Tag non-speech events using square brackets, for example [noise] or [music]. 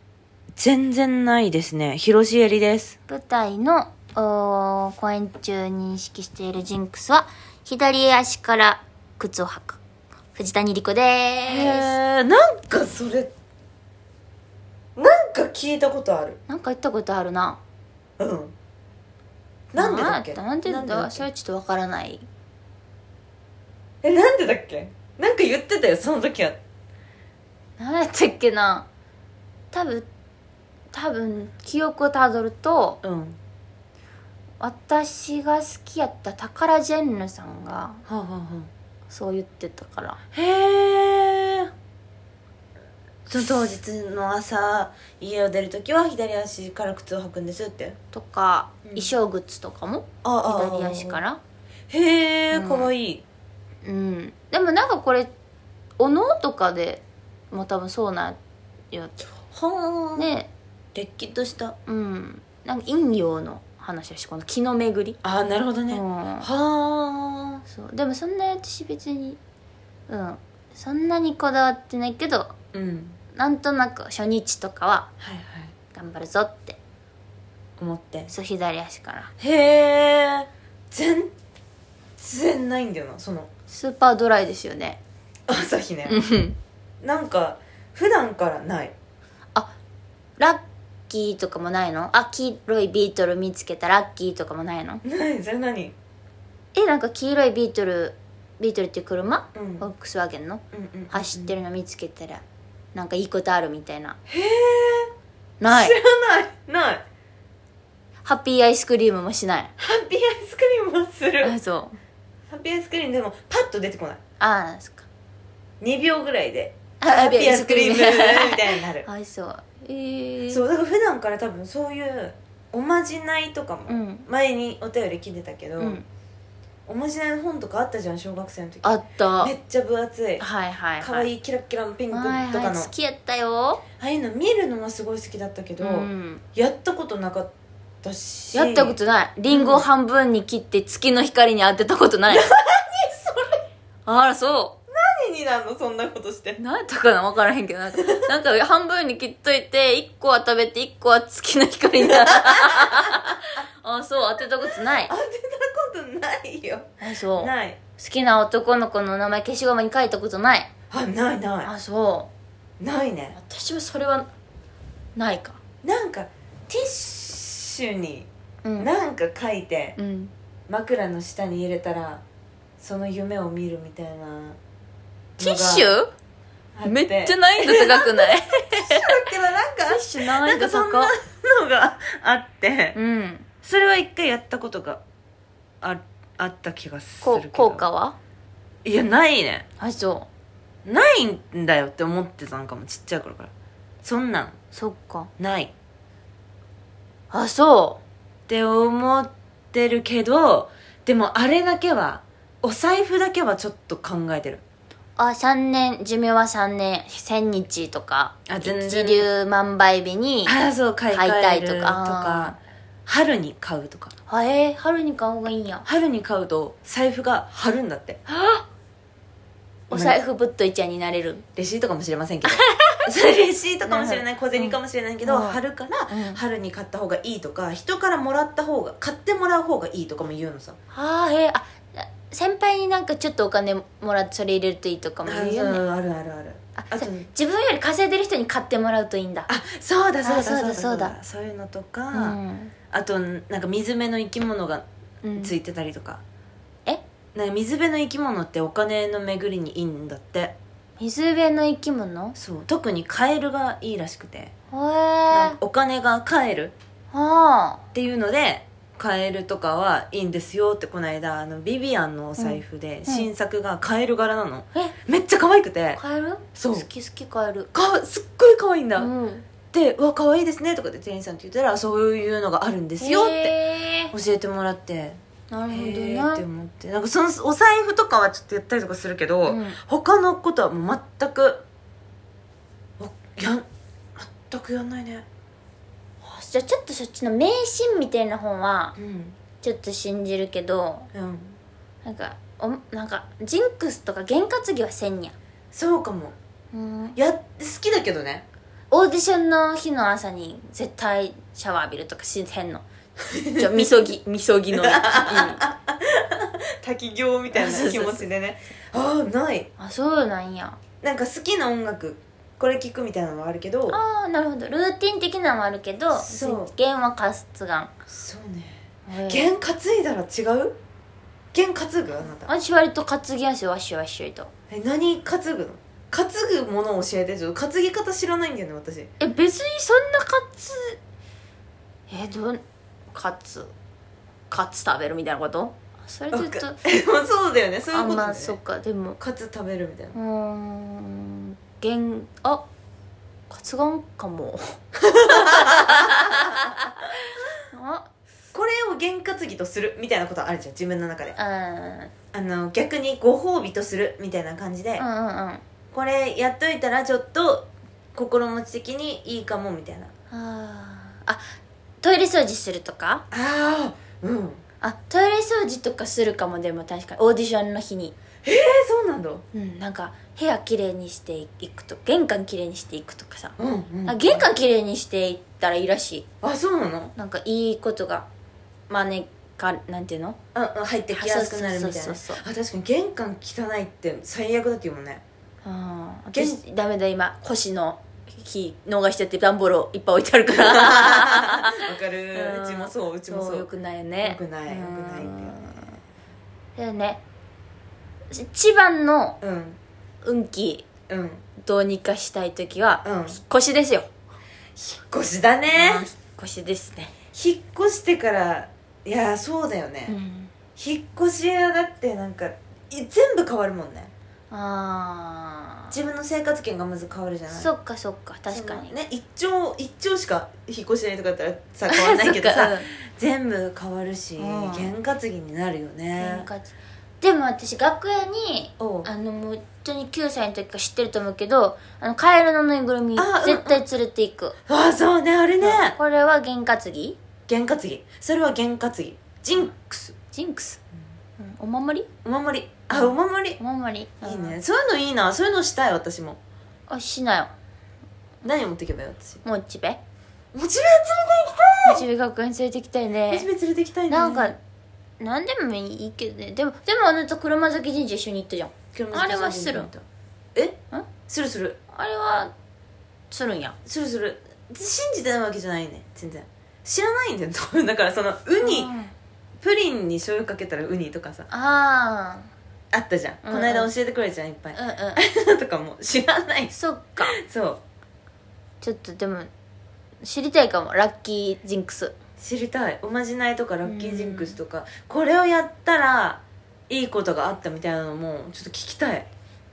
全然ないですね。広しえりです。舞台のおー公演中に意識しているジンクスは左足から靴を履く藤谷莉子ですー、なんかそれ、なんか聞いたことある。なんか言ったことあるなうん。なんでだそれはちょっとわからないえ、なんでだっけなんか言ってたよ、その時は。何やったっけな多分多分記憶をたどるとうん。私が好きやったタカラジェンヌさんがはあ、はあはそう言ってたからあ、へえ。その当日の朝、家を出る時は左足から靴を履くんですって。とか、うん衣装靴とかもああ。左足かららへえ、うんかわいい。うんでもなんかこれお能とかでも多分そうなんよはあ。。ねれっきとした。うんなんか陰陽の話だしこの気の巡り、ああ、なるほどね。うはんあ。そうでもそんな私別にうんそんなにこだわってないけどうん。なんとなく初日とかははいはい。頑張るぞって思って。そう左足からへえ。全然ないんだよな、その。スーパードライですよね朝日ね。なんか、普段からない。ラッキーとかもないのあ黄色いビートル見つけたラッキーとかもないのない、じゃあ何えなんか黄色いビートルビートルっていう車うん。うんフォックスワーゲンのうん走ってるの見つけたらなんかいいことあるみたいなへえ。ない知らない。ない。ハッピーアイスクリームもしないハッピーアイスクリームはする。あそうハッピーアイスクリームでも、パッと出てこない。あそっか2秒ぐらいで。あハハッピーアイスクリームみムたいになる。あ [laughs] そうええそうだから普段から多分そういうおまじないとかも、うん前にお便り聞いてたけど、うんおまじないの本とかあったじゃん小学生の時あったはめいっちゃ分厚いはいはい可愛いキラキラのピンクとはいかの、はい好きやったよああいうの見るのはすごい好きだったけど、うんやったことなかったしやったことないリンゴを半分に切って月の光に当てたことない [laughs] 何それあらそ何になんのそんなことしてう何やったかな分からへんけどなんかなんか半分に切っといて1個は食べて1個は月の光に当て [laughs] たあそう当てたことない当てたことないよあそう好ないきな男の子の名前消しゴムに書いたことないあないなあそういないね私はそれはないかなんかティッシュにうんなんか書いて、うん枕の下に入れたらその夢を見るみたいなティッシュュめっちゃな難易度高くない [laughs] テけどなんかィッシュ難な易んか度そ高んなのがあってうんそれは一回やったことがああった気がするこけど効果はいやないねあそうないんだよって思ってたんかもちっちゃい頃からそんなんそっかないっあそて思ってるけどでもあれだけはお財布だけはちょっと考えてるうあ3年寿命は3年1000日とかあ全一然流万倍日 [laughs] にああそう買い替買えいたるいととかかあ春に買うとかあえー、春に買う方がいいんや春に買うと財布が張るんだってお財布ぶっといちゃんになれるレシートかもしれませんけ [laughs] どそれレシートかもしれない小銭かもしれないけど、うん貼るからうん春に買った方がいいとか人からもらった方が買ってもらう方がいいとかも言うのさあーえー、あ先輩になんかちょっとお金もらってそれ入れるといいとかあも言うよねあるあるあるああとそう自分より稼いでる人に買ってもらうといいんだあそうだそうあだそうだそうそうだだそういうのとか、うんあとなんか水辺の生き物がうんついてたりとか、えなんか水辺の生き物ってお金の巡りにいいんだって水辺の生き物そう特にカエルがいいらしくてへえなんあかお金が帰るあっていうのでカエルとかはいいんですよってこの間あのビビアンのお財布で新作がカエル柄なの、えめっちゃ可愛くて買えるそう好き好き買えるかわすっごい可愛いんうだ、んで「うわ可愛いですね」とかって店員さんって言ったら「そういうのがあるんですよ」ってへー教えてもらってなるほどねへーって思ってなんかそのお財布とかはちょっとやったりとかするけど、うん他のことはもう全くおやん全くやんないねあじゃあちょっとそっちの迷信みたいな本はうんちょっと信じるけどうんなんかおなんかジンクスとか験担ぎはせんやそうかもうんいや好きだけどねオーディションの日の朝に絶対シャワー浴びるとかしへんのじゃあみそぎみそぎの意味滝行みたいな気持ちでねああないあそうなんやなんか好きな音楽これ聞くみたいなのはあるけどああなるほどルーティン的なのもあるけどそう弦は活願そうね弦弦担いだら違う弦担ぐあなた私割と担ぎやすいわっしょわっしょいとえ何担ぐの担ぐものを教えてちょっと担ぎ方知らないんだよね私え別にそんなカツえどんカツカツ食べるみたいなことそれちょっとわでもそうだよねそういうあことだまよあねそっかでもカツ食べるみたいなうーん弦あカツガンかも [laughs] あこれを験担ぎとするみたいなことあるじゃん自分の中でうんうんあの逆にご褒美とするみたいな感じで、うんうんこれやっといたらちょっと心持ち的にいいかもみたいなあーあトイレ掃除するとかああうんあトイレ掃除とかするかもでも確かにオーディションの日にえそうなんだうんなんか部屋きれいにしていくと玄関きれいにしていくとかさ、うん、うん、あ玄関きれいにしていったらいいらしいあそうなのなんかいいことが招かなんていうのうんうん入ってきやすくなるみたいそなうそうそうあ確かに玄関汚いって最悪だって言うもん [laughs] ねあー玄私ダメだ今腰の日逃しちゃって段ボールをいっぱい置いてあるかわらかるうんうちも [laughs] そううちもそうよくないよねよくないよくないんだよねだよね一番のうん運気うん引っどうにかしたい時は、うん引っ越しですよ、越しだね引っ越しですね、引っ越してからいやそうだよね、引っ越し屋だってなんかい全部変わるもんねああ自分の生活圏がまず変わるじゃないそっかそっか確かにそのね一丁一丁しか引っ越してないとかだったらさ変わんないけどそさっか [laughs] 全部変わるしうん験担ぎになるようんね喧嘩でも私楽屋におうあのもう本当に9歳の時から知ってると思うけどあのカエルのぬいぐるみあうんうん絶対連れていく、ああそうねあれねこれは験担ぎ験担ぎそれは験担ぎジンクスジンクス、うんお守りお守りあお守りお守りいいうんねそういうのいいなそういうのしたい私もあしなよ何持っていけばいい私もうちべもモチうちべ学園連れてきたいベモチねベ連れてきたいねなんか何でもいいけどねでもでもあなた車崎神社一緒に行ったじゃんあれはするんえするするあれはするんやするする信じてないわけじゃないね全然知らないんだよ [laughs] 多分だからそのウニうんプリンに醤油かけたらウニとかさああったじゃん、うんこの間教えてくれたじゃんいっぱいあうんうん [laughs] とかも知らないしそっかそうちょっとでも知りたいかもラッキージンクス知りたいおまじないとかラッキージンクスとか、これをやったらいいことがあったみたいなのもちょっと聞きたい